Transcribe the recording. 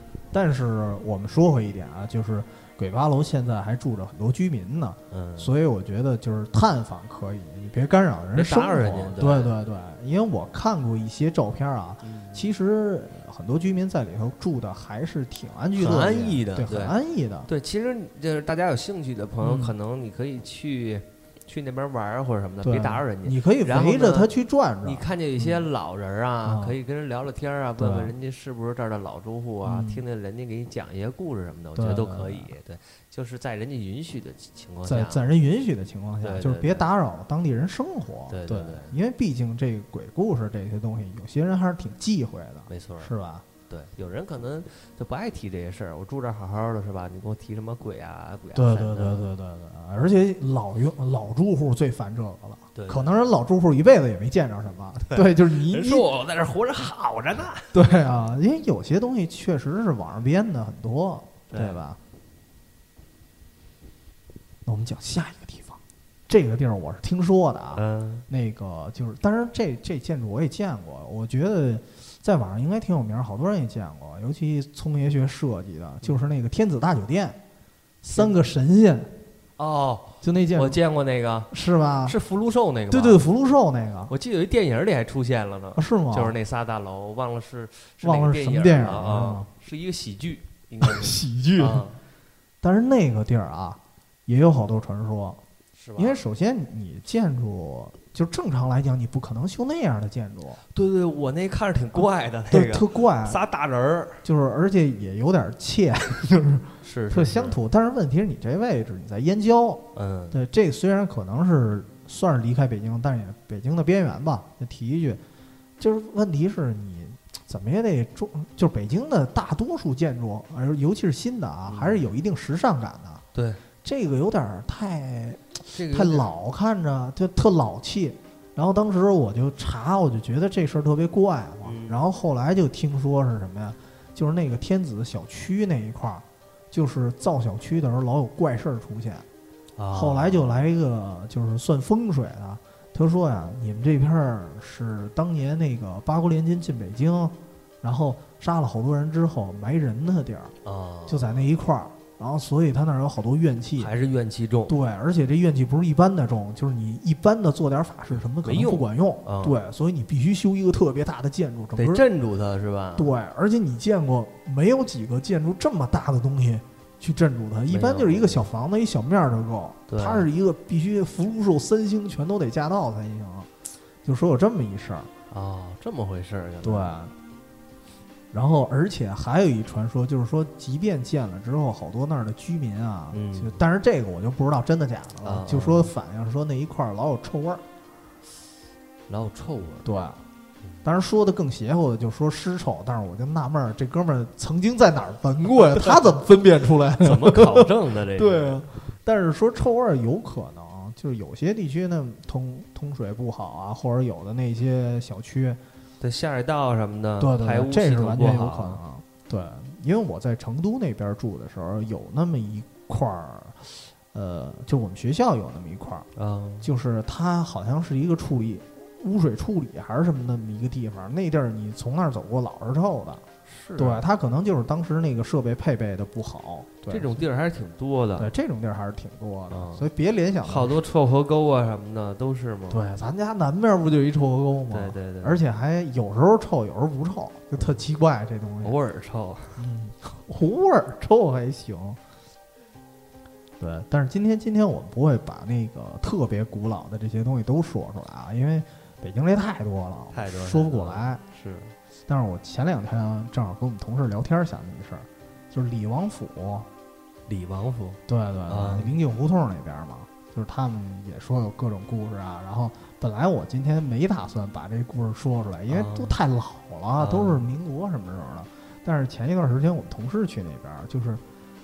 但是我们说回一点啊，就是鬼八楼现在还住着很多居民呢，嗯，所以我觉得就是探访可以，你别干扰人别生活。打扰人家对对对对，因为我看过一些照片啊，嗯其实呃很多居民在里头住的还是挺安居乐很业，安逸的对，对很安逸的。对，其实你就是大家有兴趣的朋友，嗯可能你可以去去那边玩儿或者什么的，对别打扰人家。你可以然后围着呢他去转转。啊你看见有一些老人儿啊嗯，可以跟人聊聊天儿啊，对问问人家是不是这儿的老住户啊嗯，听听人家给你讲一些故事什么的，我觉对得都对可对以。对，啊就是在人家允许的情况在下，在人允许的情况下，对就是对别对打扰当地人生活。对对对对因为毕竟这个鬼故事这些东西，有些人还是挺忌讳的，没错儿，是吧？对，有人可能就不爱提这些事儿。我住这儿好好的是吧？你给我提什么鬼啊、鬼啊对神对对啊对对对，而且老用老住户最烦这个了。对可能人老住户一辈子也没见着什么，对，就是你人你说我在这儿活着好着呢，对啊，因为有些东西确实是网上编的很多，对对吧？那我们讲下一个地方，这个地儿我是听说的啊。嗯，那个就是，当然这这建筑我也见过，我觉得在网上应该挺有名儿，好多人也见过，尤其聪爷学设计的，就是那个天子大酒店，三个神仙，哦，就那建我筑见过那个，是吧？是福禄寿那个吗？对对，福禄寿那个我记得有一电影里还出现了呢啊，，是吗？就是那仨大楼，我忘了是是忘哪了个是什么影了电影了啊啊，是一个喜剧，应该 是喜剧啊，但是那个地儿啊，也有好多传说，是吧？因为首先你建筑就正常来讲，你不可能修那样的建筑，对对，我那看着挺怪的那对，个特怪，仨大人儿，就是而且也有点怯，就是是特乡，土。但是问题是你这位置你在燕郊，是嗯，对，这虽然可能是算是离开北京，但是也北京的边缘吧。就提一句，就是问题是你怎么也得中，就是北京的大多数建筑，而尤其是新的啊，嗯还是有一定时尚感的。对，这个有点儿太这个有太点，老，看着就特老气。然后当时我就查，我就觉得这事儿特别怪嘛。嗯然后后来就听说是什么呀？就是那个天子小区那一块儿，就是造小区的时候老有怪事儿出现。啊后来就来一个就是算风水的，他说呀，你们这片儿是当年那个八国联军进北京，然后杀了好多人之后埋人的地儿，啊，就在那一块儿，然后所以他那儿有好多怨气。还是怨气重，对，而且这怨气不是一般的重，就是你一般的做点法事什么的可没能用不管用。啊对，所以你必须修一个特别大的建筑，整得个镇住他是吧？对，而且你见过没有几个建筑这么大的东西去镇住它？一般就是一个小房子、一小面儿就够。对它是一个必须福禄寿三星全都得驾到才行。就说有这么一事儿，啊嗯哦，这么回事儿，原来对。然后，而且还有一传说，就是说，即便建了之后，好多那儿的居民啊，嗯就但是这个我就不知道真的假的了。啊就说反映说那一块儿老有臭味儿，老有臭味啊儿。对。当然说的更邪乎的，就说尸臭，但是我就纳闷儿，这哥们儿曾经在哪儿闻过 呀？他怎么分辨出来？ 怎么考证的这个？ 对啊，但是说臭味儿有可能，就是有些地区呢通通水不好啊，或者有的那些小区，在下水道什么的，对对呃排对，污这系是统完不全有可好，啊能。对，因为我在成都那边住的时候，有那么一块儿，呃，就我们学校有那么一块儿，嗯，就是它好像是一个处理污水处理还是什么那么一个地方，那地儿你从那儿走过老是臭的。是啊对，，它可能就是当时那个设备配备的不好。对这种地儿还是挺多对的，这种地儿还是挺多嗯的，所以别联想到好多臭河沟啊什么的都是嘛。对，咱家南面不就一臭河沟吗？对对对，而且还有时候臭，有时候不臭，就特奇怪这东西。偶尔臭，嗯，偶尔臭还行。对，但是今天今天我们不会把那个特别古老的这些东西都说出来啊，因为北京这太多了，太多了说不过来。是但是我前两天啊正好跟我们同事聊天想起一事儿，就是李王府，李王府，对对对，啊临近胡同那边嘛，就是他们也说有各种故事啊。然后本来我今天没打算把这故事说出来，因为啊都太老了，啊都是民国什么时候的。但是前一段时间我们同事去那边儿，就是